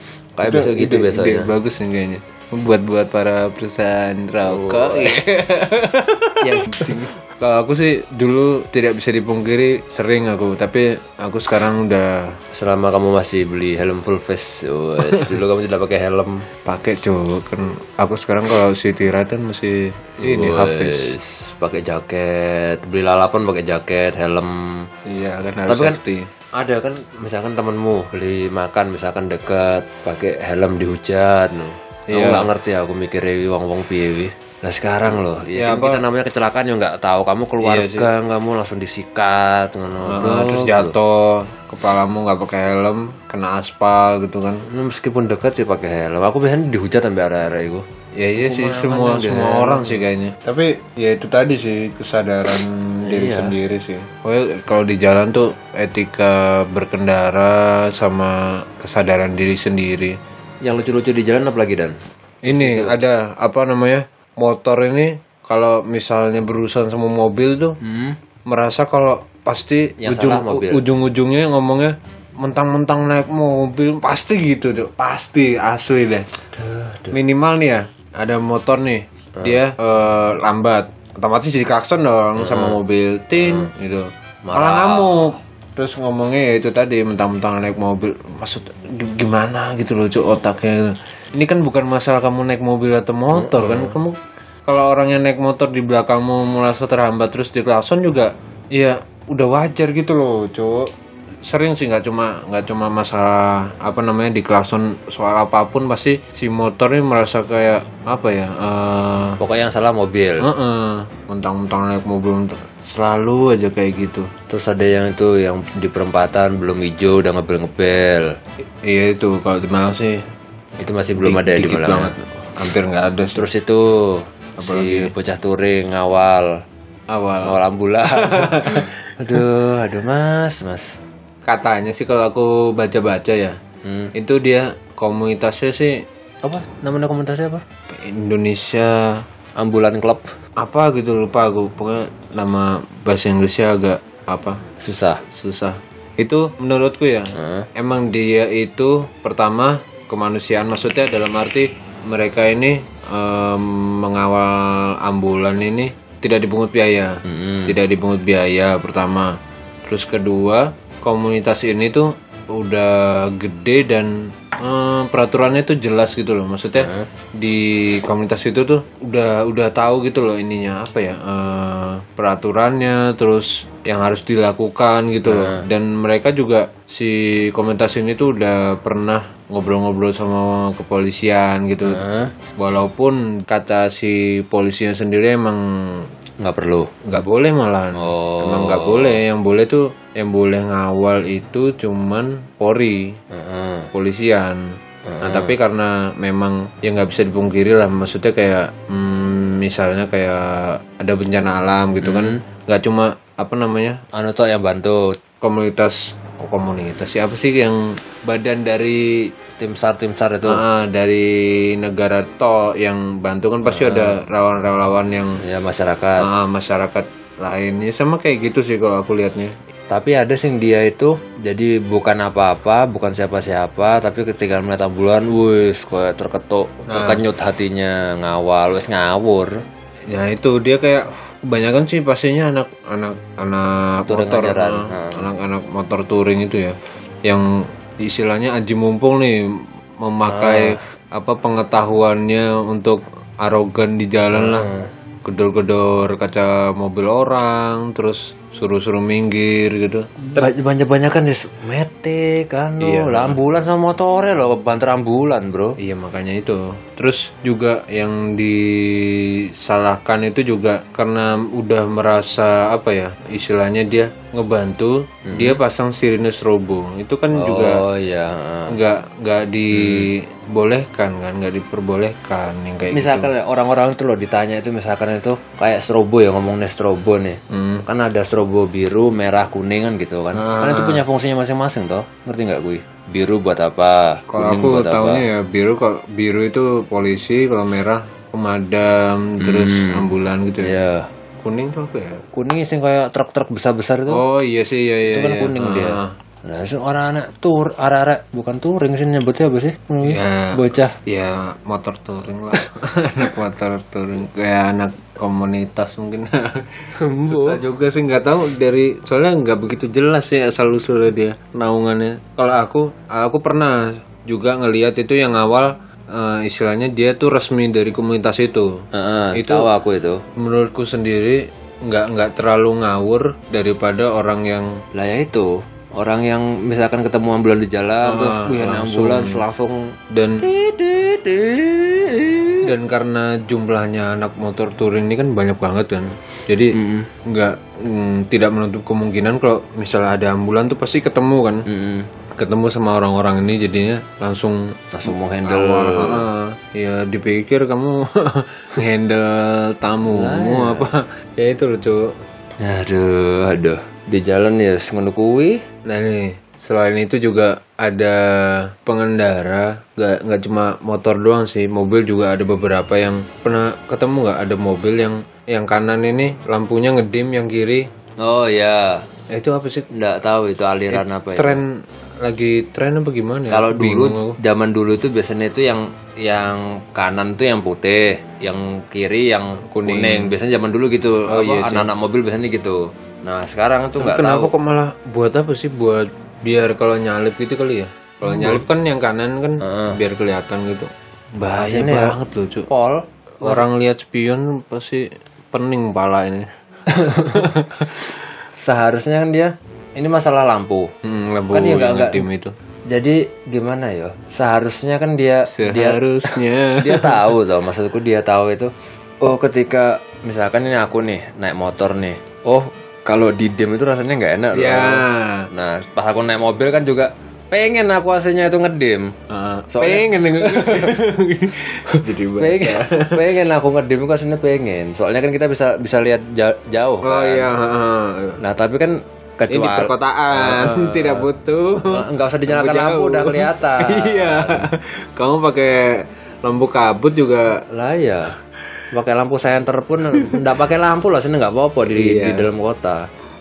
kayak Itu besok gitu ide- besoknya ide bagus nih kayaknya buat buat para perusahaan rokok Oh. Yang- kalau aku sih dulu tidak bisa dipungkiri sering aku tapi aku sekarang udah selama kamu masih beli helm full face wes, dulu kamu tidak pakai helm pakai cowok kan aku sekarang kalau city ride kan masih ini Hafiz Wes, pakai jaket beli lalapan pakai jaket helm iya kan harus Tapi kan- safety. ada kan misalkan temenmu beli makan misalkan dekat pakai helm dihujat no. Aku nggak ngerti aku mikir wong wong piye wi. Nah sekarang loh, ya, kan kita namanya kecelakaan ya nggak tahu. Kamu keluarga, kamu langsung disikat, ngono. Bro, Nah, terus jatuh kepalamu nggak pakai helm kena aspal gitu kan Nah, Meskipun dekat ya pakai helm. Aku biasanya dihujat sampai arah-arah itu. ya iya sih semua semua orang sih kayaknya tapi ya itu tadi sih kesadaran diri sendiri sih Iya. Pokoknya kalau di jalan tuh etika berkendara sama kesadaran diri sendiri Yang lucu-lucu di jalan apalagi dan? ini ada apa namanya motor ini kalau misalnya berurusan sama mobil tuh Hmm? merasa kalau pasti ujung salah mobil. u- ujung-ujungnya ngomongnya mentang-mentang naik mobil pasti gitu tuh pasti asli deh minimal nih ya ada motor nih dia eh, lambat otomatis jadi klakson dong sama mobil tin gitu malah ngamuk terus ngomongnya ya itu tadi mentang-mentang naik mobil maksud gi- gimana gitu loh cuy otaknya ini kan bukan masalah kamu naik mobil atau motor kan kamu kalau orang yang naik motor di belakangmu merasa terhambat terus di klakson juga ya udah wajar gitu loh cuy sering sih nggak cuma nggak cuma masalah apa namanya di klakson soal apapun pasti si motor ini merasa kayak apa ya eh Pokoknya yang salah mobil. eh, mentang-mentang naik mobil mentang- selalu aja kayak gitu Terus ada yang itu yang di perempatan belum hijau udah ngebel-ngebel. I- iya itu kalau di Malang sih Itu masih belum ada Iya, di dikit Malang. ya. banget hampir nggak ada sih. Terus itu si bocah touring ngawal awal ngawal ambulan. aduh, aduh mas, mas. katanya sih kalau aku baca-baca ya Hmm. itu dia komunitasnya sih Apa nama komunitasnya apa? Indonesia Ambulan Club. apa gitu lupa aku pokoknya nama bahasa Inggrisnya agak apa Susah. susah itu menurutku ya emang dia itu pertama kemanusiaan maksudnya dalam arti mereka ini em, mengawal ambulan ini tidak dipungut biaya tidak dipungut biaya pertama terus kedua komunitas ini tuh udah gede dan em, Eh, peraturannya tuh jelas gitu loh maksudnya di komunitas itu tuh udah udah tahu gitu loh ininya apa ya eh, peraturannya terus yang harus dilakukan gitu loh dan mereka juga si komunitas ini tuh udah pernah ngobrol-ngobrol sama kepolisian gitu Eh. walaupun kata si polisinya sendiri emang Nggak perlu. nggak boleh malahan Oh. emang nggak boleh yang boleh tuh yang boleh ngawal itu cuman Polri Heeh. kepolisian. Nah, tapi karena memang ya nggak bisa dipungkiri lah, maksudnya kayak hmm, misalnya kayak ada bencana alam gitu kan, nggak cuma apa namanya Anu toh yang bantu komunitas kok komunitas siapa sih yang badan dari tim sar tim sar itu. ah, dari negara to yang bantu kan pasti ada relawan-relawan yang Ya masyarakat. ah, masyarakat lainnya sama kayak gitu sih kalau aku lihatnya. Tapi ada sih yang dia itu jadi bukan apa-apa, bukan siapa-siapa, tapi ketika melihat ambulan, wis kayak terketuk, terkenyut hatinya, ngawal, wis ngawur. Ya itu dia kayak kebanyakan sih pastinya anak-anak anak motor nah, anak-anak motor touring itu ya yang istilahnya aji mumpung nih memakai apa pengetahuannya untuk arogan di jalan lah gedor-gedor kaca mobil orang terus suruh-suruh minggir gitu banyak banyak kan ya mete kan lo ambulan sama motornya lo banter ambulan bro Iya makanya itu. Terus juga yang disalahkan itu juga karena udah merasa apa ya istilahnya dia ngebantu dia pasang sirine strobo itu kan juga Hmm. oh iya nggak nggak dibolehkan kan nggak diperbolehkan yang kayak gitu. misalkan ya, orang-orang itu loh ditanya itu misalkan itu kayak strobo ya ngomongnya strobo nih kan ada strobo biru merah kuning kan gitu kan kan itu punya fungsinya masing-masing toh ngerti nggak gue biru buat apa Kalau kuning aku buat apa tahunya ya biru kalau biru itu polisi kalau merah pemadam terus Hmm. ambulan gitu ya. ya Kuning tuh apa ya? kuning sih kayak truk-truk besar-besar itu Oh iya sih iya iya. itu kan iya. kuning dia nah itu orang anak tur arah-arah bukan touring sih nyebutnya apa sih Ya. bocah Ya motor touring lah Anak motor touring Kayak anak komunitas mungkin Susah juga sih nggak tahu dari Soalnya nggak begitu jelas sih asal usulnya dia Naungannya Kalau aku Aku pernah juga ngelihat itu yang awal eh, Istilahnya dia tuh resmi dari komunitas itu itu tahu aku itu Menurutku sendiri nggak nggak terlalu ngawur daripada orang yang lah ya itu orang yang misalkan ketemu ambulan di jalan terus wih ada ambulan langsung dan dan karena jumlahnya anak motor touring ini kan banyak banget kan jadi nggak mm, tidak menutup kemungkinan kalau misalnya ada ambulan tuh pasti ketemu kan Mm-mm. ketemu sama orang-orang ini jadinya langsung langsung mau handle "Ah, ya dipikir kamu handle tamu apa ya itu lucu Aduh, aduh. Di jalan ya semenuk kui. Nah nih, selain itu juga ada pengendara, nggak nggak cuma motor doang sih, mobil juga ada beberapa yang pernah ketemu nggak ada mobil yang yang kanan ini lampunya ngedim, yang kiri Oh ya, eh, itu apa sih? nggak tahu itu aliran apa ya. Tren lagi tren apa gimana? ya? Kalau Bingung aku. dulu zaman dulu itu biasanya itu yang yang kanan tuh yang putih, yang kiri yang kuning. Biasanya zaman dulu gitu. Apa, anak-anak mobil biasanya gitu. Nah, sekarang tuh nggak kenapa kok malah buat apa sih? Buat biar kalau nyalip gitu kali ya? Kalau nyalip kan yang kanan kan biar kelihatan gitu. Bahaya banget loh, Cuk. ya. pol. Orang lihat spion pasti pening pala ini. Seharusnya kan dia ini masalah lampu. Hmm, lampu Kan ya nggak- yang nggak- ngedim itu. Jadi gimana ya? Seharusnya kan dia dia Seharusnya. dia tahu tuh maksudku dia tahu itu oh ketika misalkan ini aku nih naik motor nih oh kalau di dim itu rasanya nggak enak loh ya. nah pas aku naik mobil kan juga pengen aku aslinya itu ngedim Soalnya pengen jadi pengen, pengen aku ngedim aku aslinya pengen soalnya kan kita bisa bisa lihat ja- jauh Oh kan. iya, heeh. nah tapi kan Ini kecuali perkotaan, tidak butuh. nggak usah dinyalakan Lampu lampu jauh. udah kelihatan iya. Kamu pakai lampu kabut juga lah ya pakai lampu senter pun nggak pakai lampu lah sini nggak apa-apa di, Iya. di dalam kota